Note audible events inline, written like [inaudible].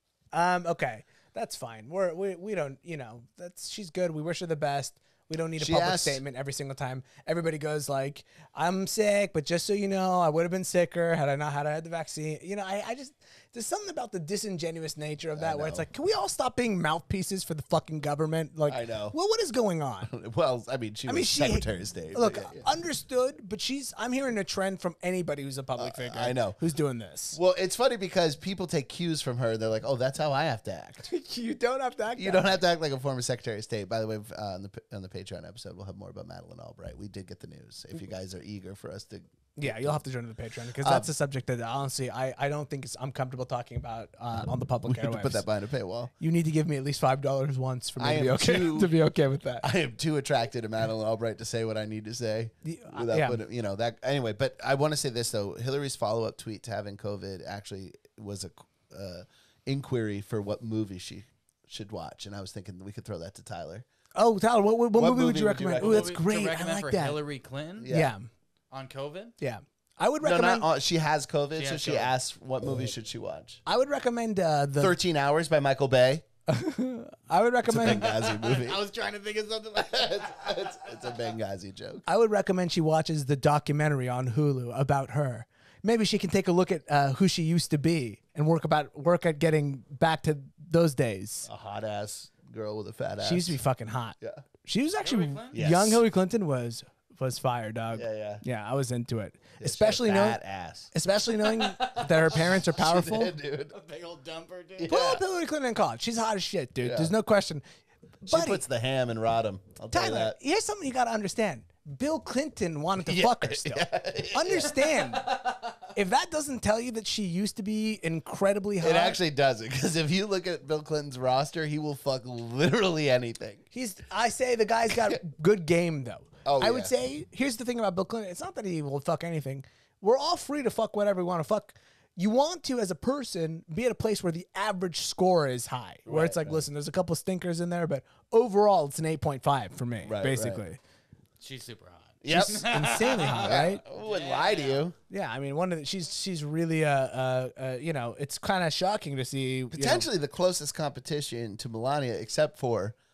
Um. Okay, that's fine. We're we we don't. You know, that's she's good. We wish her the best. We don't need a She public asked- statement every single time. Everybody goes like, "I'm sick," but just so you know, I would have been sicker had I not had I had the vaccine. You know, I, I just there's something about the disingenuous nature of that where it's like, can we all stop being mouthpieces for the fucking government? Like, I know. Well, what is going on? [laughs] Well, I mean, she I was mean, she Secretary of State. Look, yeah, yeah. understood, but she's. I'm hearing a trend from anybody who's a public figure. Uh, I know. who's doing this. Well, it's funny because people take cues from her. They're like, "Oh, that's how I have to act." [laughs] you don't have to act. You don't have to act like a former Secretary of State. By the way, uh, on the on the Patreon episode, we'll have more about Madeleine Albright. We did get the news. If you guys are eager for us to, Yeah, you'll have to join the Patreon because Um, that's a subject that honestly I, I don't think it's, I'm comfortable talking about uh, on the public [laughs] we have to airwaves. put that behind a paywall. you need to give me at least five dollars once for me to be am okay too- [laughs] to be okay with that. I am too attracted to Madeleine Albright to say what I need to say The- uh, without yeah. putting, you know, that anyway. But I want to say this though: Hillary's follow up tweet to having COVID actually was a uh, inquiry for what movie she should watch, and I was thinking we could throw that to Tyler. oh, Tyler, what, what, What movie, would movie you would you recommend? recommend? Oh, that's Movie to great. I recommend like for that. Hillary Clinton Yeah. Yeah. On COVID. yeah, I would No, recommend. not all, she has COVID, She so has she COVID. asked what movie should she watch. I would recommend uh, the. Thirteen Hours by Michael Bay. [laughs] I would It's a recommend. Benghazi [laughs] movie. I was trying to think of something like that. it's, [laughs] it's, it's a Benghazi joke. I would recommend she watches the documentary on Hulu about her. Maybe she can take a look at uh, who she used to be and work about work at getting back to those days. A hot ass girl with a fat ass. She used to be fucking hot. Yeah. She was actually Hillary Clinton? Yes. young. Hillary Clinton was was fire, dog. Yeah, yeah. Yeah, I was into it, Yeah, she had a especially knowing, fat ass. especially knowing that her parents are [laughs] powerful. She did, dude. A big old dumper, dude. Put up Hillary Clinton in college. She's hot as shit, dude. Yeah. There's no question. She Buddy, puts the ham in Rodham. I'll tell you Tyler, that. here's something you got to understand. Bill Clinton wanted to [laughs] fuck her still. [laughs] Understand. if that doesn't tell you that she used to be incredibly hot, It actually doesn't, because if you look at Bill Clinton's roster, he will fuck literally anything. He's. I say the guy's got good game though. Oh, I yeah. would say here's the thing about Bill Clinton. It's not that he will fuck anything. We're all free to fuck whatever we want to fuck. You want to, as a person, be at a place where the average score is high. Where it's like, listen, there's a couple stinkers in there, but overall, it's an 8.5 for me, Right, basically. She's super hot. Yep. Insanely hot, right? I wouldn't lie to you. Yeah, I mean, one of the, she's she's really uh uh, uh you know it's kind of shocking to see you know- Potentially the closest competition to Melania, except for